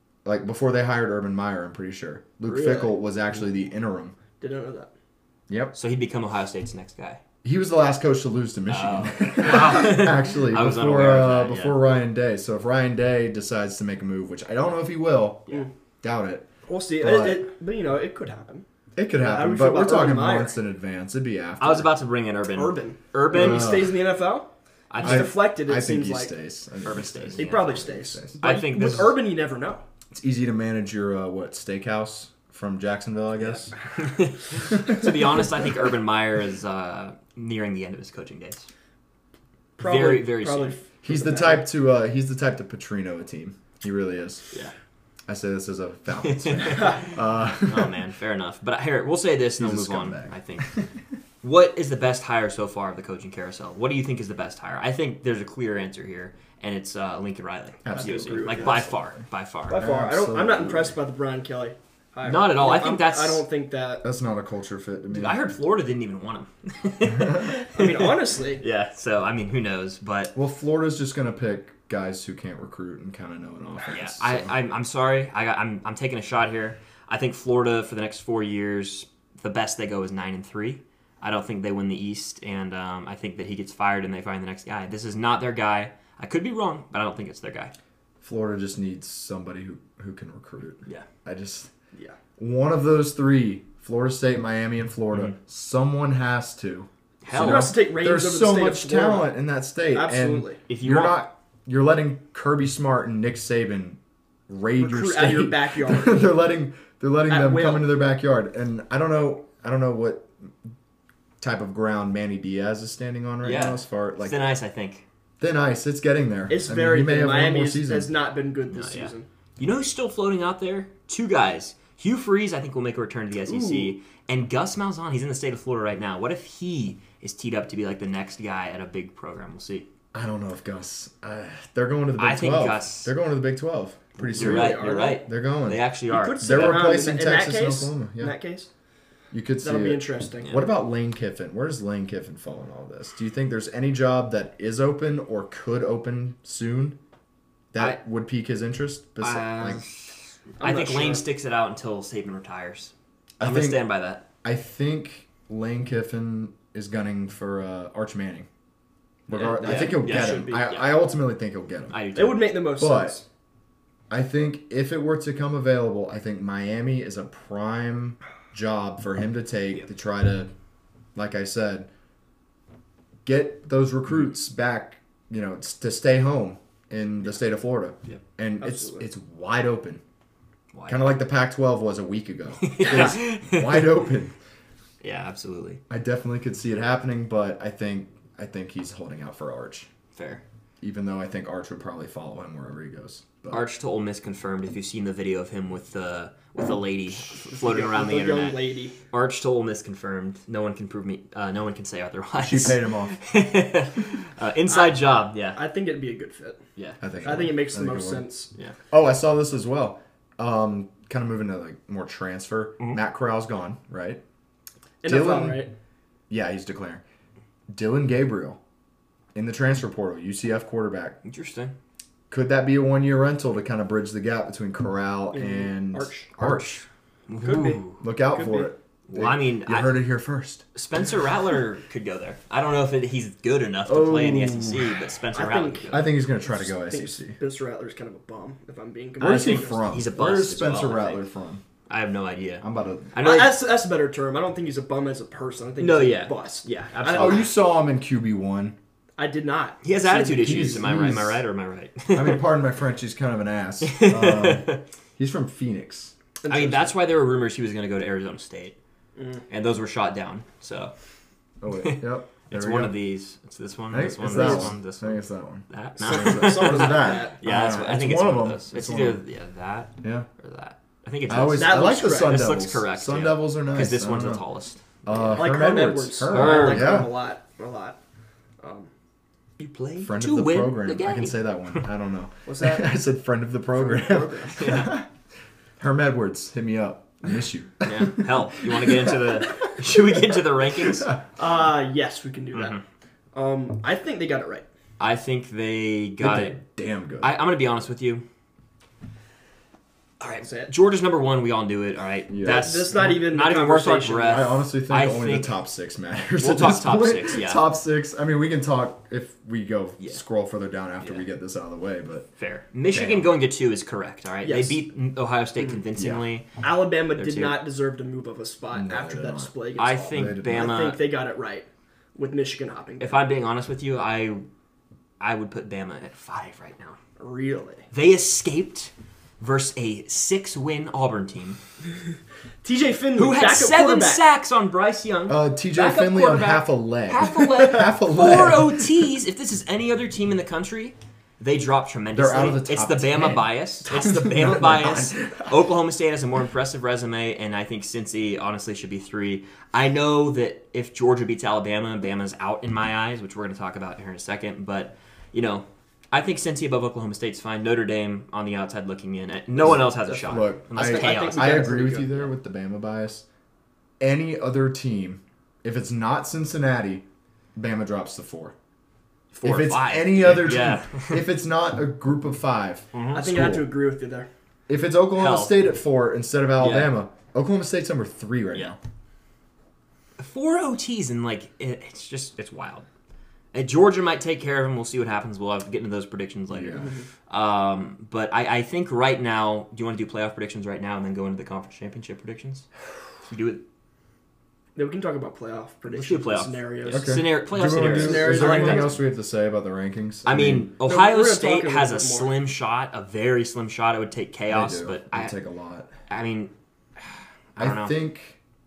like before they hired Urban Meyer? I'm pretty sure Luke Really? Fickle was actually the interim. Didn't know that. Yep, So he'd become Ohio State's next guy. he was the last coach to lose to Michigan. actually, Oh. I was before unaware of uh, that, yeah. before Ryan Day. So if Ryan Day decides to make a move, which I don't know if he will, Yeah. doubt it. We'll see. It- But- it- but you know, it could happen. It could how do happen, we feel but we're about talking Urban Meyer? months in advance. It'd be after. I was about to bring in Urban. Urban. Uh, Urban. Uh, he stays in the NFL. I He's think deflected. It I think seems he like stays. I think Urban he stays. he Yeah. probably stays. stays. But I think with this is- Urban, you never know. It's easy to manage your uh, what steakhouse from Jacksonville, I guess. to be honest, I think Urban Meyer is uh, nearing the end of his coaching days. Probably, Very, very probably soon. He's the type to uh, he's the type to Petrino a team. He really is. Yeah. I say this as a Falcons fan. oh man, fair enough. But here, we'll say this and then He's a move on. scumbag. I think. what is the best hire so far of the coaching carousel? What do you think is the best hire? I think there's a clear answer here, and it's uh, Lincoln Riley. Absolutely. Seriously. Like by far, by far. By far, I don't, I'm not Absolutely. impressed by the Brian Kelly. hire. Not at all. I I'm- think that's- I don't think that. That's not a culture fit to me. I heard Florida didn't even want him. I mean, honestly, yeah. So I mean, who knows? But Well, Florida's just gonna pick guys who can't recruit and kind of know an offense. yeah, so- I, I'm, I'm sorry. I, got- I'm I'm taking a shot here. I think Florida for the next four years, the best they go is nine and three. I don't think they win the East, and um, I think that he gets fired and they find the next guy. This is not their guy. I could be wrong, but I don't think it's their guy. Florida just needs somebody who who can recruit. Yeah. I just yeah. one of those three: Florida State, Miami, and Florida. Mm-hmm. Someone has to. Hell, Who wants to take reins There's over the so state of much Florida? talent in that state. and Absolutely. If you you're want- not, you're letting Kirby Smart and Nick Saban raid your Recruit state. out of your backyard. they're letting they're letting At them will. come into their backyard, and I don't know. I don't know what type of ground Manny Diaz is standing on right Yeah. now as far like thin ice, I think. Thin ice, it's getting there. It's I mean, very. he may thin. have one Miami more has- season. has not been good this No, yeah. season. You know who's still floating out there? Two guys. Hugh Freeze, I think, will make a return to the SEC. Ooh. And Gus Malzahn, he's in the state of Florida right now. What if he is teed up to be like the next guy at a big program? We'll see. I don't know if Gus. Uh, they're going to the Big I think 12. Gus- They're going to the Big 12 pretty soon. You're right. are You're they? right. They're going. They actually You are. could sit They're around in- replacing in, Texas that and case, Oklahoma, yeah. In that case, You could see that'll be it. interesting. What about Lane Kiffin? Where does Lane Kiffin fall in all this? Do you think there's any job that is open or could open soon that would pique his interest? Besi- Uh, like, I'm I not think Lane sure. sticks it out until Saban retires. I I'm gonna think- stand by that. I think Lane Kiffin is gunning for uh, Arch Manning. Regar- I yeah, think he'll yeah, get should him. be, I, yeah. I ultimately think he'll get him. I do. Too. It would make the most But- sense. I think if it were to come available, I think Miami is a prime job for him to take to try to, like I said, get those recruits back. You know, s- to stay home in the state of Florida, Yep. and Absolutely. it's it's wide open, Why? kind of like the Pac-12 was a week ago. It's wide open. yeah, absolutely. I definitely could see it happening, but I think I think he's holding out for Arch, Fair. even though I think Arch would probably follow him wherever he goes. But Arch to Ole Miss confirmed. If you've seen the video of him with the with a lady floating Yeah, around the with a young internet, lady. Arch to Ole Miss confirmed. No one can prove me. Uh, no one can say otherwise. she paid him off. uh, inside job. Yeah. I think it'd be a good fit. yeah. I think. I think it makes the would. most sense. Yeah. Oh, I saw this as well. Um, kind of moving to like more transfer. Mm-hmm. Matt Corral's gone, right? NFL, Dylan- right? Yeah, he's declaring. Dylan Gabriel in the transfer portal, UCF quarterback. Interesting. Could that be a one-year rental to kind of bridge the gap between Corral Mm-hmm. and Arch. Arch. Could be. Ooh. Look out Could for be. it. Well, I mean, you I- heard it here first. Spencer Rattler could go there. I don't know if it, he's good enough to play in the SEC, but Spencer I Rattler. think- could go Oh. I think he's going to try to I go E think SEC. Spencer Rattler's kind of a bum, if I'm being Where is completely he honest. from? He's a bust Where is as well, Spencer I Rattler think. from? I have no idea. I'm about to. I know. Uh, they- that's that's a better term. I don't think he's a bum as a person. I think No, he's yeah. a bust. Yeah, I- absolutely. Oh, you saw him in QB one. I did not. he has attitude issues. he's- Am I right? Am I he's- right or am I right? I mean, pardon my French. He's kind of an ass. Um, he's from Phoenix. I mean, that's why there were rumors he was going to go to Arizona State, and those were shot down. So Oh wait, yep. There it's we one go. of these. It's this one. I think This one. it's This that one, one. This I think one. it's that one. That. Something- No. something Or is like it that. that? yeah, that's Uh, what, I think it's one, of those. It's, one either of them. yeah that Yeah. or that. I think it's I always this That I looks like the correct. Sun This Devils. looks correct, Sun yeah. Devils are nice. because this I one's don't the know. tallest. Uh, I like Herm Herm Edwards. Edwards. Herm, I like yeah. him a lot. A lot. Um, You play Friend to of the win program. the I can game. say that one. I don't know. What's that? I said friend of the program. Herm Edwards, hit me up. I miss you. Yeah. Hell, you want to get into the? should we get into the rankings? uh, yes, we can do that. Mm-hmm. Um, I think they got it right. I think they got They it. did Damn good. I, I'm gonna be honest with you. All That's it. right, Georgia's number one. We all knew it. All right, Yeah. that's That's not even not the even worth our conversation. breath. I honestly think I only think- the top six matters. We'll at talk this top point. six, yeah. Top six. I mean, we can talk if we go Yeah. scroll further down after Yeah. we get this out of the way, but Fair. Michigan Damn. going to two is correct. All right, Yes. they beat Ohio Mm. State convincingly. Alabama did two. not deserve to move up a spot No, after they that don't. display. Against I Auburn. think uh, They did Bama. I think they got it right with Michigan hopping. if I'm being honest with you, I I would put Bama at five right now. really, They escaped versus a six-win Auburn team TJ Finley, who had backup seven quarterback. sacks on Bryce Young. Uh, TJ Backup Finley on quarterback. half a leg. half a leg, Half a four oh- leg. OTs. If this is any other team in the country, they drop tremendously. They're out of the it's top the Bama 10. bias. It's the Bama bias. Oklahoma State has a more impressive resume, and I think Cincy honestly should be three. I know that if Georgia beats Alabama, Bama's out in my eyes, which we're going to talk about here in a second. But you know, I think Cincy above Oklahoma State's fine. Notre Dame on the outside looking in. No one else has a shot. Look, unless I, chaos. I, we got it agree pretty with good. you there with the Bama bias. Any other team, if it's not Cincinnati, Bama drops to four. four if or it's five. any other team, Yeah. Mm-hmm. if it's not a group of 5 I think I have to school. agree with you there. if it's Oklahoma Hell. State at four instead of Alabama, Oklahoma State's number three right Yeah. now. four OTs and like it, it's just it's wild. And Georgia might take care of him. We'll see what happens. We'll have to get into those predictions later. Mm-hmm. Um, but I, I think right now, do you want to do playoff predictions right now and then go into the conference championship predictions? Should we do it. Yeah, we can talk about playoff Let's do predictions, playoff scenarios. Okay. Scenario, Do you playoff wanna do- scenarios. is Scenarios, there I like anything that. else we have to say about the rankings? I mean, we're Ohio gonna talk State a has a little bit more. slim shot, a very slim shot. It would take they chaos, do. but They I, take a lot. I mean, I I, don't know. think,